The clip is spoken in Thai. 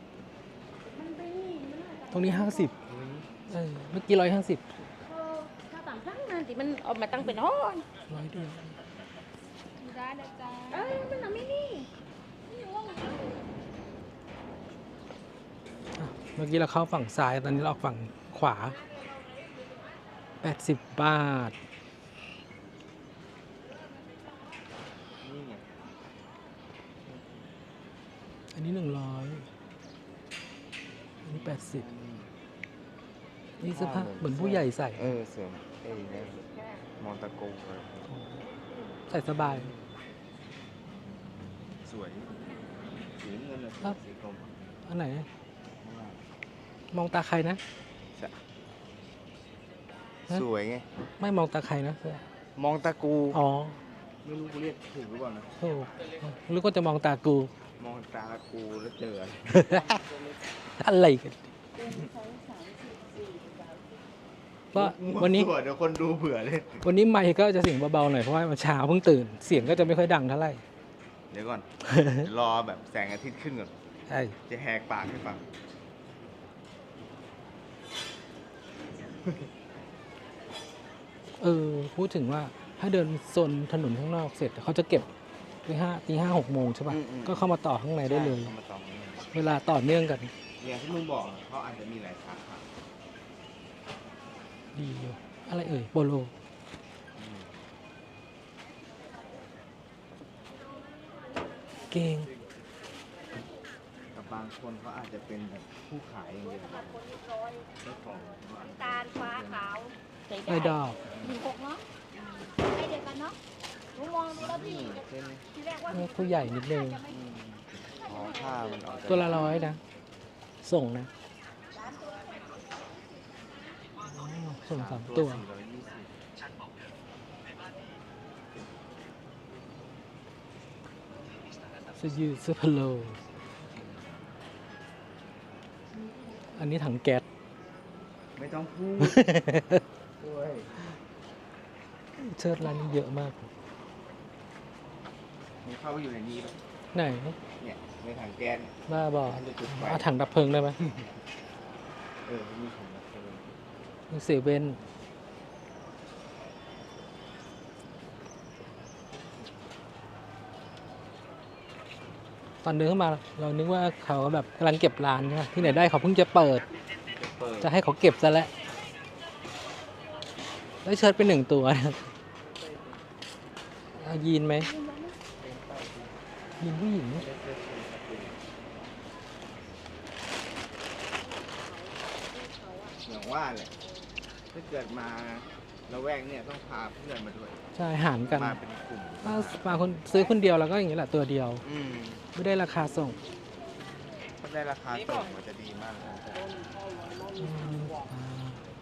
ตรงนี้ห้าสิบเออเมื่อกี้ร้อยห้าสิบถ้าต่างครั้งนั่นที่มันออกมาตั้งเป็นห้อน ร้อยเดียว ได้นะจ๊ะเอ้ยมันทำไม่นี่อะเมื่อกี้เราเข้าฝั่งซ้าย ตอนนี้เราออกฝั่งขวาแปดสิบบาท นี่ไงอันนี้หนึ่งร้อยอันนี้แปดสิบนี่เสื้อผ้าเหมือนผู้ใหญ่ใส่ เออเสือเอ้ยเนี่ยมอนตะโกอะไรใส่สบาย สวยสีเงินเลยครับ สีกรมอันไหนมองตาใครนะ ฮะ สวยไง ไม่มองตาใครนะเสื้อมองตะกู อ๋อไม่รู้กูเรียกถูกหรือเปล่านะ โอ้หรือก็จะมองตากู มองตากูแล้วเจออะไรอะไรกันก็วันนี้ มั่เดี๋ยวคนดูเผื่อเลยวันนี้ไมค์ก็จะเสียงเบาๆหน่อยเพราะว่ามันเช้าเพิ่งตื่น เสียงก็จะไม่ค่อยดังเท่าไหร่ เดี๋ยวก่อน รอแบบแสงอาทิตย์ขึ้นก่อน ใช่ จะแหกปากให้ฟัง เออ พูดถึงว่าถ้าเดินโซนถนนข้างนอกเสร็จเขาจะเก็บตีห้าตีห้าหกโมงใช่ป่ะ อืมอืม ก็เข้ามาต่อข้างในได้เลยอามาต่อกันเลยเวลาต่อเนื่องกันอย่างที่มึงบอกเขาอาจจะมีหลายสาขาดีอยู่อะไรเอ่ยโปโล เก่งกับบางคนเขาอาจจะเป็นแบบผู้ขายอย่างเดียวเจ้าของเขาอาจจะตาลฟ้าขาวไอดอกหนึ่งหกเนาะใช่เดียวกันเนาะหนูมองดูแล้วพี่นี่เช่นทีแรกว่านี่ผู้ใหญ่นิดนึงอืมอ๋อผ้ามันออกจากตัวละร้อยนะ ส่งนะอ๋อส่งสามตัว สี่ร้อยยี่สิบเสื้อยืดเสื้อพะโล อันนี้ถังแก๊ส ไม่ต้องพูดด้วยเชิดร้านนี้เยอะมากมึงเข้าไปอยู่ในนี้ปะไหนเนี่ยในถังแก๊สเนี่ยบ้าบออันจะจุดไฟเอาถังดับเพลิงได้ไหมเออมีถุงนะเออมีเซเว่น ตอนเดินเข้ามาเรานึกว่าเขาแบบกำลังเก็บร้านใช่ไหมที่ไหนได้เขาเพิ่งจะเปิด เปิดจะให้เขาเก็บซะแล้วได้เชิญไปหนึ่งตัวนะครับเอายีนไหมยีนผู้หญิงอย่างว่าเลยถ้าเกิดมา ละแวกเนี่ยต้องพาเพื่อนมาด้วยใช่หารกันมาเป็นกลุ่มถ้ามาคนซื้อคนเดียวเราก็อย่างนี้แหละตัวเดียว อืมไม่ได้ราคาส่งถ้าได้ราคาส่งมันจะดีมากเลยแต่อืมอ่า